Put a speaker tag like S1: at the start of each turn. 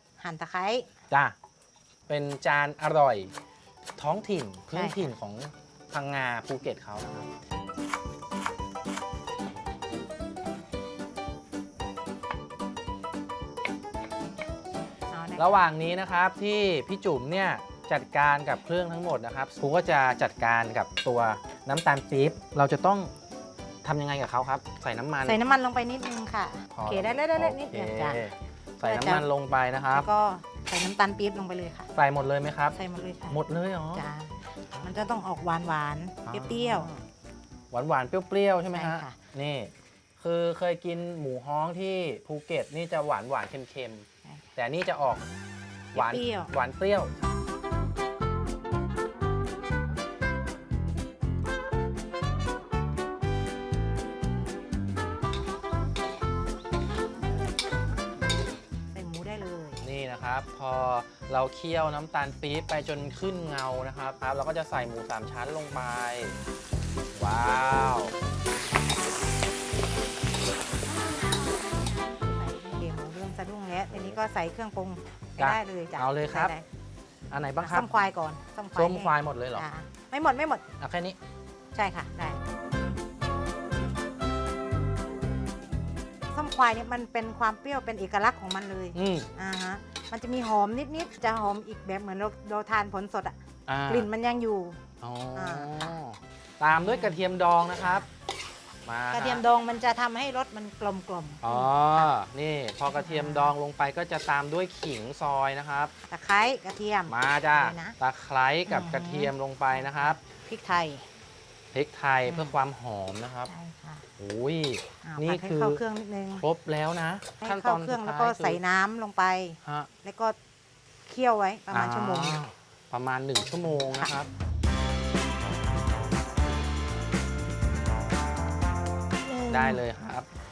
S1: หั่นตะไคร้
S2: จ้าเป็นจานอร่อยท้องถิ่นพื้น
S1: ใช่ค่ะ
S2: ถิ่นของพังงาภูเก็ตเขานะครับ ระหว่างนี้นะครับที่พี่จุ๋มเนี่ยจัดการกับเครื่องทั้งหมดนะครับครูก็จะจัดการกับตัวน้ำตาลปี๊บเราจะต้องทำยังไงกับเขาครับ ใส่น้ำมัน
S1: ใส่น้ำมันลงไปนิดนึงค่ะ
S2: พอ
S1: โอเคได้ได้ได้ได้
S2: โอ
S1: นิด
S2: เค
S1: เดียวจ้ะ
S2: ใส่น้ำมันลงไปนะครับ
S1: แล้วก็ใส่น้ำตาลปี๊บลงไปเลยค่ะ
S2: ใส่หมดเลยไหมครับ
S1: ใส่หมดเลยค่ะ
S2: หมดเลยเหรอ
S1: จ้ามันจะต้องออกหวานหวานๆเปรี้ยว
S2: หวานหวานๆเปรี้ยวๆใช่ไหมฮะ
S1: ใช่ค่ะ
S2: นี่ คือเคยกินหมูฮ้องที่ภูเก็ตนี่จะหวานหวานๆเค็ม
S1: ๆใช่
S2: ๆ แต่นี่จะออกหวาน
S1: เปรี้ยว
S2: หวานเปรี้ยว
S1: ใส่หมูได้เลย
S2: นี่นะครับ พอเราเคี่ยวน้ำตาลปี๊บไปจนขึ้นเงานะครับครับ เราก็จะใส่หมูสามชั้นลงไป ว้า
S1: ทีนี้ก็ใส่เครื่องปรุงไป
S2: จ้ะ
S1: ได้เลยจ้ะ
S2: เอาเลยครับ
S1: ได้
S2: อันไหน
S1: ๆ
S2: บ้างครับ
S1: ส้มควายก่อนส้มควาย
S2: ส้ม
S1: แห้ง
S2: ควายหมดเลยเหรอ
S1: จ้ะไม่หมดไม่หมด
S2: เอาแค่นี้
S1: ใช่ค่ะได้ส้มควายเนี่ยมันเป็นความเปรี้ยวเป็นเอกลักษณ์ของมันเลย
S2: อืม
S1: อ่าฮะมันจะมีหอมนิดๆจะหอมอีกแบบเหมือนเราเราทานผลสดอะ
S2: อ่าก
S1: ลิ่นมันยังอยู่
S2: อ๋อ
S1: อ่า
S2: ตามด้วยกระเทียมดองนะครับ มาก
S1: ระเทียมดองมันจะทำให้รสมันกลมกลมๆ
S2: อ๋อ นี่พอกระเทียมดองลงไปก็จะตามด้วยขิงซอยนะครับ
S1: ตะไคร้กระเทียม
S2: มาจ้า
S1: เลยนะ
S2: ตะไคร้กับ
S1: อือหือ
S2: กระเทียมลงไปนะครับ
S1: พริกไทย
S2: พริกไทย
S1: อืม
S2: เพื่อความหอมนะครับ
S1: ใช่ค่ะ
S2: โอ้ย
S1: อ่า
S2: นี่
S1: ผัดให้
S2: คือ
S1: เข้าเครื่องนิดนึง
S2: ครบแล้วนะ
S1: ให้
S2: ขั้นต
S1: เข้า
S2: อน
S1: เครื่อง
S2: สุด
S1: แล้ว
S2: ท้าย
S1: ก็ใส่
S2: คือ
S1: น้ำลงไป
S2: ฮะ
S1: แล้วก็เคี่ยวไว้ประมาณชั่วโมง
S2: อ่าประมาณ 1 ชั่วโมงนะครับ ได้เลยครับ